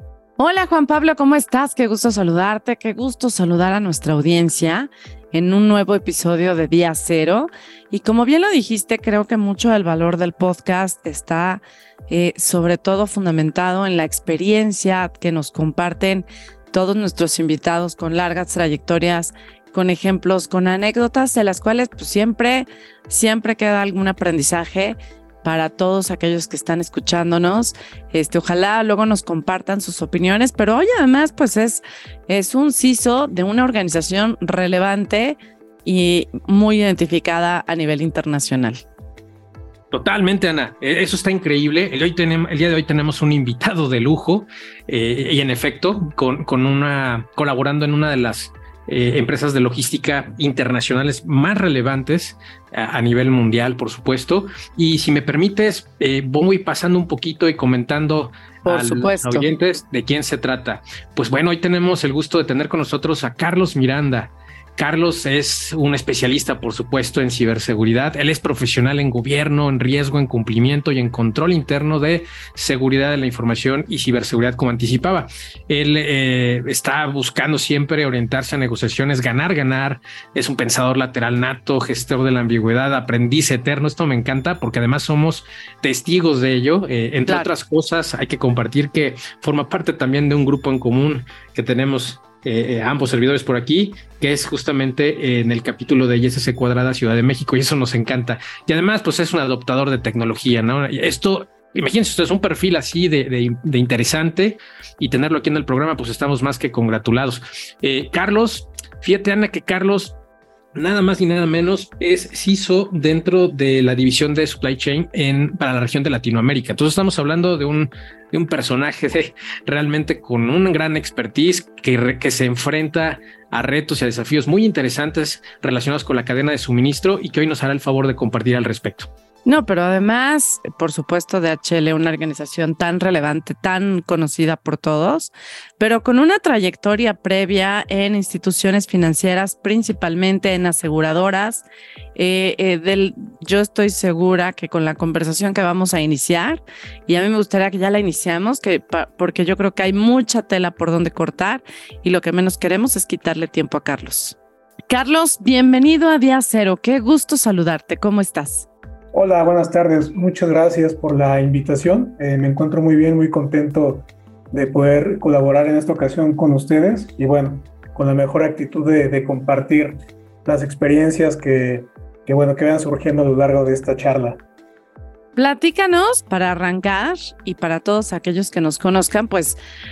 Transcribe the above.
Hola Juan Pablo, ¿cómo estás? Qué gusto saludarte, qué gusto saludar a nuestra audiencia en un nuevo episodio de Día Cero. Y como bien lo dijiste, creo que mucho del valor del podcast está eh, sobre todo fundamentado en la experiencia que nos comparten todos nuestros invitados con largas trayectorias con ejemplos, con anécdotas de las cuales pues, siempre, siempre queda algún aprendizaje para todos aquellos que están escuchándonos. Este, ojalá luego nos compartan sus opiniones, pero hoy además pues es, es un CISO de una organización relevante y muy identificada a nivel internacional. Totalmente, Ana. E, eso está increíble. El, hoy tenemos, el día de hoy tenemos un invitado de lujo eh, y en efecto, con, con una, colaborando en una de las eh, empresas de logística internacionales más relevantes a, nivel mundial, por supuesto. Y si me permites, eh, voy pasando un poquito y comentando a los oyentes de quién se trata. Pues bueno, hoy tenemos el gusto de tener con nosotros a Carlos Miranda. Carlos es un especialista, por supuesto, en ciberseguridad. Él es profesional en gobierno, en riesgo, en cumplimiento y en control interno de seguridad de la información y ciberseguridad, como anticipaba. Él eh, está buscando siempre orientarse a negociaciones, ganar, ganar. Es un pensador lateral nato, gestor de la ambigüedad, aprendiz eterno. Esto me encanta porque además somos testigos de ello. Eh, entre otras cosas, hay que compartir que forma parte también de un grupo en común que tenemos eh, ambos servidores por aquí, que es justamente en el capítulo de ISS Cuadrada Ciudad de México, y eso nos encanta. Y además, pues es un adoptador de tecnología, ¿no? Esto, imagínense ustedes, un perfil así de, interesante y tenerlo aquí en el programa, pues estamos más que congratulados. Eh, Carlos, fíjate, Ana, que Carlos nada más y nada menos es CISO dentro de la división de supply chain en, para la región de Latinoamérica. Entonces estamos hablando de un, de un personaje de, realmente con un gran expertise que, que se enfrenta a retos y a desafíos muy interesantes relacionados con la cadena de suministro y que hoy nos hará el favor de compartir al respecto. No, pero además, por supuesto, DHL, una organización tan relevante, tan conocida por todos, pero con una trayectoria previa en instituciones financieras, principalmente en aseguradoras. Eh, eh, yo estoy segura que con la conversación que vamos a iniciar, y a mí me gustaría que ya la iniciamos, que, porque yo creo que hay mucha tela por donde cortar y lo que menos queremos es quitarle tiempo a Carlos. Carlos, bienvenido a Día Cero. Qué gusto saludarte. ¿Cómo estás? Hola, buenas tardes. Muchas gracias por la invitación. Eh, me encuentro muy bien, muy contento de poder colaborar en esta ocasión con ustedes y bueno, con la mejor actitud de, compartir las experiencias que, que, bueno, que vayan surgiendo a lo largo de esta charla. Platícanos para arrancar y para todos aquellos que nos conozcan, pues